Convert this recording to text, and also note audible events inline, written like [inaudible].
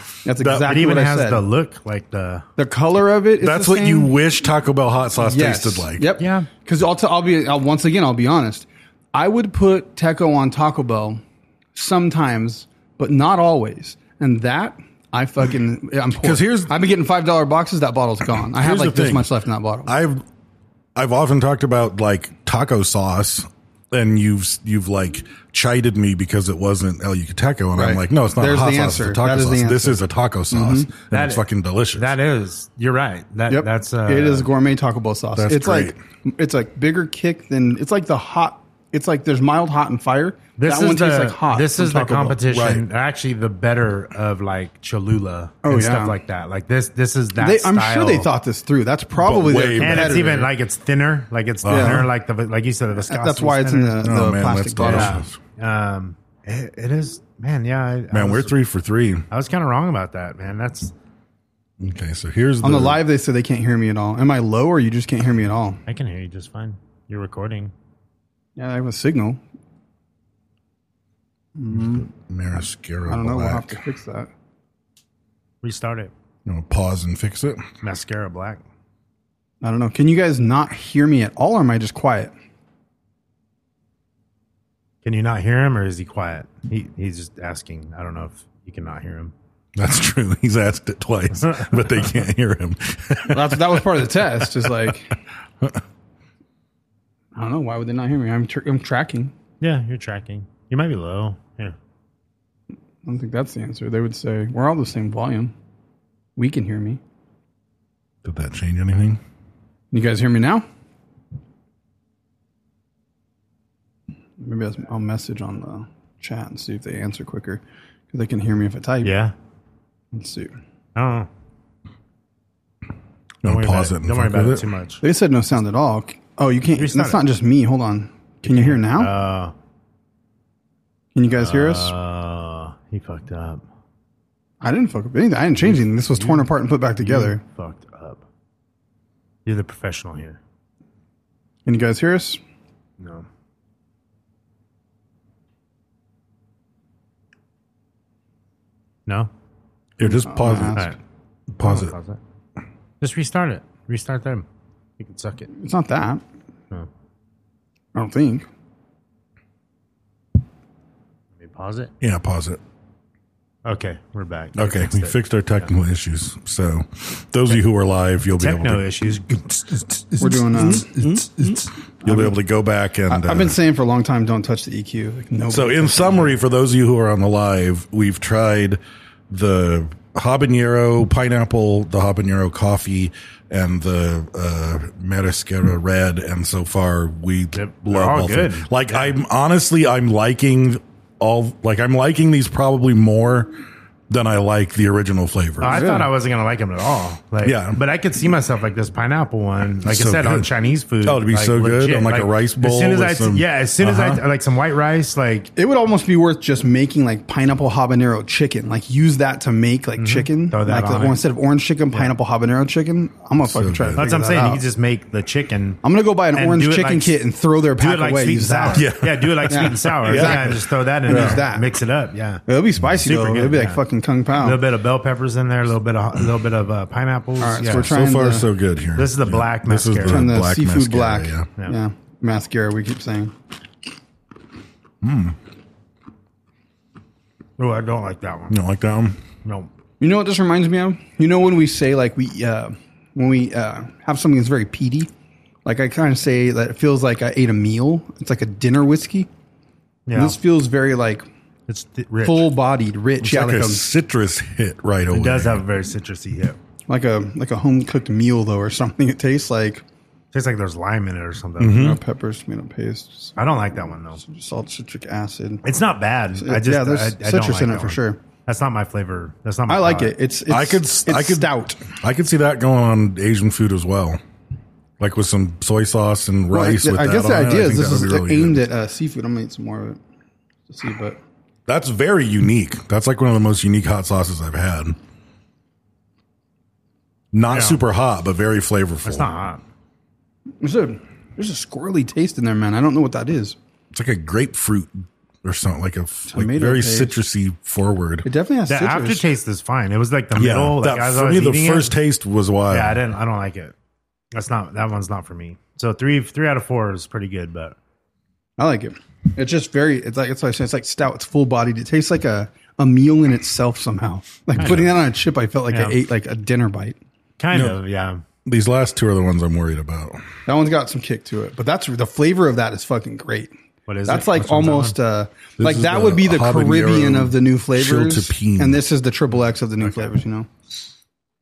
That's It exactly even what I has said. the The, look like the color of it. Is That's the what you same. wish Taco Bell hot sauce Yes. tasted like. Yep. Yeah. Because I'll, t- I'll be I'll, once again I'll be honest. I would put Teco on Taco Bell sometimes, but not always. And that I fucking I'm poor. 'Cause here's- I've been getting five dollar boxes. That bottle's gone. I have Here's like the this thing. much left in that bottle. I've I've often talked about like taco sauce, and you've you've like chided me because it wasn't El Yucateco, and I'm Right. like, no, it's not There's a hot the sauce. answer. It's a taco That is sauce. the This answer. Mm-hmm. is a taco sauce, and That- it's fucking delicious. That is. You're right. That yep. that's uh, it is gourmet Taco Bell sauce. That's it's great. like it's like bigger kick than it's like the hot. It's like there's mild, hot, and fire. This that is one the, tastes like hot. This from is the Taco Bell. competition. Actually, the better of like Cholula Oh, and yeah. stuff like that. Like this. This is that. They, I'm sure they style. thought this through. That's probably But their way better. and it's competitor. even like it's thinner. Like it's Yeah. thinner. Like the like you said, the viscosity. that's why it's in the, the Oh, man, that's plastic bottle. delicious. Um, it, it is. Man, yeah. I, I Man, was, we're three for three. I was kind of wrong about that, man. That's Okay, so here's On the live, they said they can't hear me at all. Am I low or you just can't hear me at all? I can hear you just fine. You're recording. Yeah, I have a signal. Mariscara I don't know. We'll have Black. to fix that. Restart it. You know, pause and fix it. Mascara black. I don't know. Can you guys not hear me at all, or am I just quiet? Can you not hear him, or is he quiet? He he's just asking. I don't know if you can not hear him. That's true. [laughs] He's asked it twice, but [laughs] they can't hear him. [laughs] That's, that was part of the test. Is [laughs] like, I don't know. Why would they not hear me? I'm tr- I'm tracking. Yeah, you're tracking. You might be low. Yeah. I don't think that's the answer. They would say we're all the same volume. We can hear me. Did that change anything? You guys hear me now? Maybe I'll- I'll message on the chat and see if they answer quicker because they can hear me if I type. Yeah. Let's see. I don't know. No, Don't worry pause it. about it. and Don't worry fuck about it with too much. They said no sound at all. C- Oh, you can't. Restart that's it. not just me. Hold on. Can you hear now? Uh, Can you guys hear us? uh, he fucked up. I didn't fuck up anything. I didn't change anything. This was torn apart and put back together. You fucked up. You're the professional here. Can you guys hear us? No. No. Here, just pause Nah, it. All it's- right. Pause it. Oh, Pause it. Just restart it. Restart them. You can suck it. It's not that. No. I don't think. Let me pause it. Yeah, pause it. Okay, we're back. We Okay, we it. fixed our technical issues. So, those of you who are live, you'll be able techno to issues. We're doing. Uh, you'll be able to go back and. I- I've uh, been saying for a long time, don't touch the EQ. Like nobody. So, in summary, for those of you who are on the live, we've tried the habanero pineapple, the habanero coffee, and the uh, Mariscara red, and so far we They're- they're love all all three. good. Like, I'm honestly, I'm liking all. Like, I'm liking these probably more than I like the original flavor. I thought I wasn't gonna like them at all. Like, Yeah. but I could see myself like this pineapple one. Like So I said, on good. Chinese food. Oh, it'd be like, so good on, like, a rice bowl As soon as with I, some- yeah, as soon as I Uh-huh. like some white rice, like It would almost be worth just making like pineapple habanero chicken. Like use that to make like chicken. Mm-hmm. Throw that like on the- it. instead of orange chicken, pineapple habanero chicken. I'm gonna fucking try. To good. that's figure what I'm that saying. You out. can just make the chicken. I'm gonna go buy an and orange do it chicken like- kit and throw their do pack it like away. sweet and use sour. that. Yeah. do it like sweet and [laughs] sour. Yeah, Exactly. just throw that in Use there. that. Mix it up. Yeah, It'll be spicy Super though. good, It'll be like yeah. fucking kung a pao. little bit of bell peppers in there, a little bit of a little bit of uh, pineapples. All right, so yeah. we're so trying far, the- so good here. This is the black This is mascara. the and the black mascara, seafood black. yeah. Yeah. Yeah. mascara. We keep saying. oh, I don't like that one. You don't like um, that one? No, You know what this reminds me of? You know when we say like we uh, when we uh, have something that's very peaty, like I kind of say that it feels like I ate a meal. It's like a dinner whiskey. yeah, This feels very like it's th- rich. full bodied, rich, It's yeah, like like, a a, citrus hit right away. It does have a very citrusy hit. like a like a home cooked meal though, or something. [laughs] It tastes like Tastes like there's lime in it or something. you know, Hmm? peppers, tomato paste, I don't like that one though. salt, citric acid. It's not bad. I just yeah, there's I, I don't citrus like in it that for one. sure. That's not my flavor. That's not. My I like palate. it. It's, it's I could it's I could stout. I could see that going on Asian food as well, like with some soy sauce and Well, I, rice. with I that guess the on it. idea I is think this that is would be really aimed good. at uh, seafood. I'm gonna eat some more of it to see, but That's very unique. That's like one of the most unique hot sauces I've had. Not Yeah. super hot, but very flavorful. It's not hot. there's a there's a squirrely taste in there, man. I don't know what that is. It's like a grapefruit or something, like a f- like Tomato very paste. citrusy It forward. definitely has The citrus. aftertaste is fine. It was like the Yeah, middle. Like, that, as I for was me, the eating it- first taste was wild. Yeah, I didn't. I don't like it. That's not. That one's not for me. So three, three out of four is pretty good, but I like it. It's just very. It's like it's like it's like stout. It's full bodied. It tastes like a a meal in itself somehow. [laughs] Like putting that on a chip, I felt like I Yeah. ate like a dinner bite. kind of. Yeah. These last two are the ones I'm worried about. That one's got some kick to it, but that's the flavor of that is fucking great. What is that's it? like Which one's that almost uh, This like is that the would be the habanero Caribbean of the new flavors, chiltepin. and this is the triple X of the new flavors. You know,